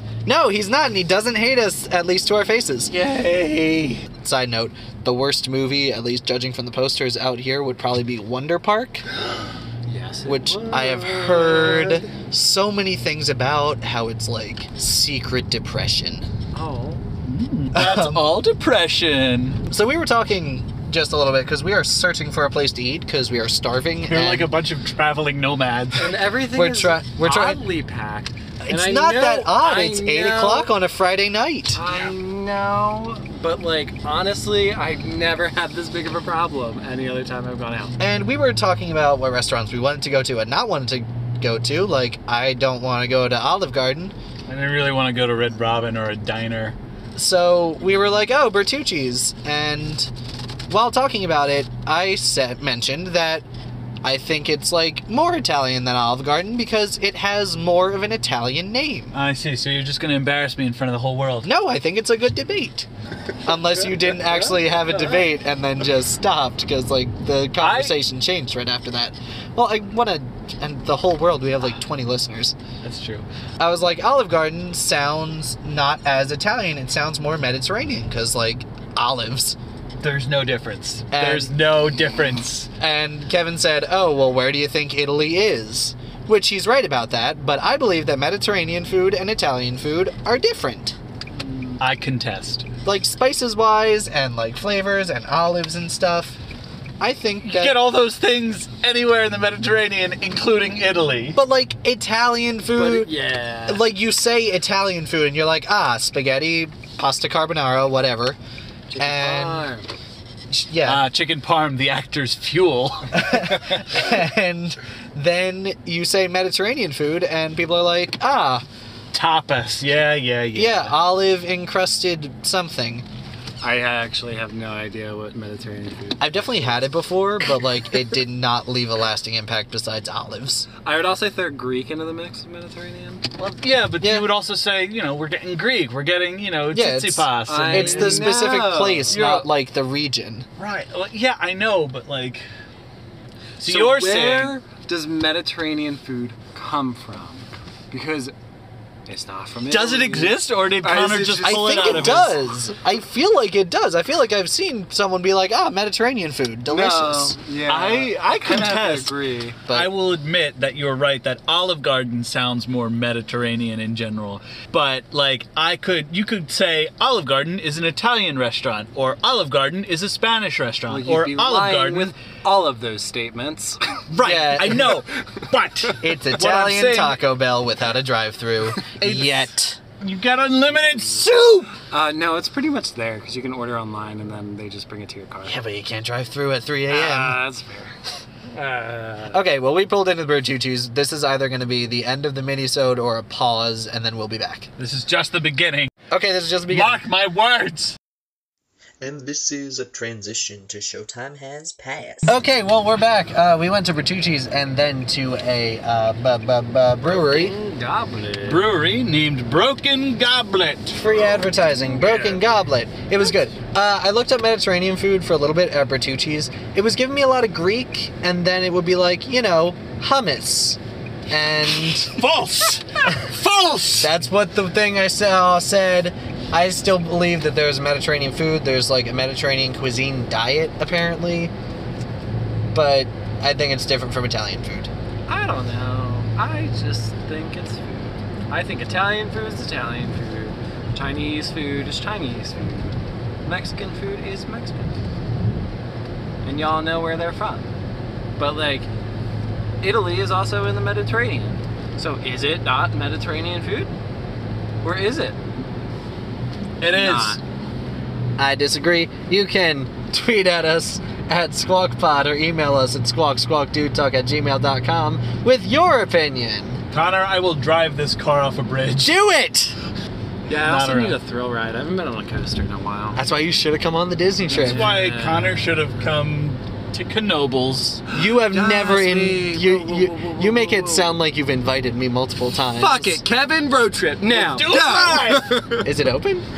No, he's not, and he doesn't hate us, at least to our faces. Yay! Side note the worst movie, at least judging from the posters out here, would probably be Wonder Park, Yes. it which I have was. heard so many things about how it's like secret depression. Oh. That's Um, all depression. So we were talking just a little bit because we are searching for a place to eat because we are starving. You're and like a bunch of traveling nomads. And everything We're is try- we're trying- oddly packed. And it's I not know- that odd. I It's eight know- o'clock on a Friday night. I know, but like honestly, I've never had this big of a problem any other time I've gone out. And we were talking about what restaurants we wanted to go to and not wanted to go to. Like, I don't want to go to Olive Garden. I didn't really want to go to Red Robin or a diner. So we were like, oh, Bertucci's. And while talking about it, I said, mentioned that I think it's like more Italian than Olive Garden because it has more of an Italian name. I see. So you're just gonna embarrass me in front of the whole world. No, I think it's a good debate. Unless you didn't actually have a debate and then just stopped because like the conversation changed right after that. Well, I want to, and the whole world we have like 20 listeners. That's true. I was like, Olive Garden sounds not as Italian. It sounds more Mediterranean because like olives. There's no difference. There's There's no difference. And Kevin said, "Oh well, where do you think Italy is?" Which he's right about that. But I believe that Mediterranean food and Italian food are different. I contest. like spices wise and like flavors and olives and stuff. I think that. Get all those things anywhere in the Mediterranean, including Italy. but like Italian But food, yeah, like you say Italian food and you're like ah spaghetti, pasta carbonara, whatever. Chicken and- parm. Yeah, Ah, chicken parm, the actor's fuel. and then you say Mediterranean food and people are like ah Tapas. Yeah, yeah, yeah. yeah olive encrusted something. I actually have no idea what Mediterranean food. I've definitely had it before, but like it did not leave a lasting impact besides olives. I would also throw Greek into the mix of Mediterranean. Well, yeah, but Yeah. you would also say, you know, we're getting Greek, we're getting, you know, Yeah, tsitsi it's- pasta. I- It's the specific know. place, You're- not like the region. Right. Well, yeah, I know, but like. So, you're saying. where does Mediterranean food come from? Because it's not from Italy. Does it exist, or did I Connor see- just I pull it think out it of his? does. I feel like it does. I feel like I've seen someone be like, "Ah, Mediterranean food, No. delicious." Yeah. I- I kinda have to contest. agree. But I will admit that you're right that Olive Garden sounds more Mediterranean in general. But like I could you could say Olive Garden is an Italian restaurant or Olive Garden is a Spanish Well, restaurant you'd or be Olive lying Garden with all of those statements. Right, Yeah. I know. But it's what I'm Italian saying- Taco Bell without a drive-through yet. You got unlimited soup. uh, no, it's pretty much there because you can order online and then they just bring it to your car. Yeah, but you can't drive through at 3 a.m. Ah, that's fair. okay, well, we pulled into the Bertucci's. This is either going to be the end of the minisode or a pause, and then we'll be back. This is just the beginning. Okay, this is just the beginning. Mark my words. And this is a transition to Showtime Has Passed. Okay, well, we're back. Uh, we went to Bertucci's and then to a uh, bu- bu- bu- brewery. Goblet. Brewery named Broken Goblet. Free advertising, broken goblet. It was good. Uh, I looked up Mediterranean food for a little bit at Bertucci's. It was giving me a lot of Greek, and then it would be like, you know, hummus. And False. False. that's what the thing I saw said. I still believe that there's Mediterranean food. There's like a Mediterranean cuisine diet, apparently. But I think it's different from Italian food. I don't know. I just think it's food. I think Italian food is Italian food. Chinese food is Chinese food. Mexican food is Mexican food. And y'all know where they're from. But like, Italy is also in the Mediterranean. So is it not Mediterranean food? Or is it? It is. Not. I disagree. You can tweet at us at SquawkPod or email us at squawksquawkdudetalk at gmail.com with your opinion. Connor, I will drive this car off a bridge. Do it! Yeah, I Not also around. need a thrill ride. I haven't been on a coaster in a while. That's why you should have come on the Disney trip. That's why Yeah. Connor should have come to Knobles. You have never in Disney. you Whoa, whoa, you, whoa, whoa, you make whoa, it whoa. sound like you've invited me multiple times. Fuck it, Kevin. Road trip now. Do it live. Is it open?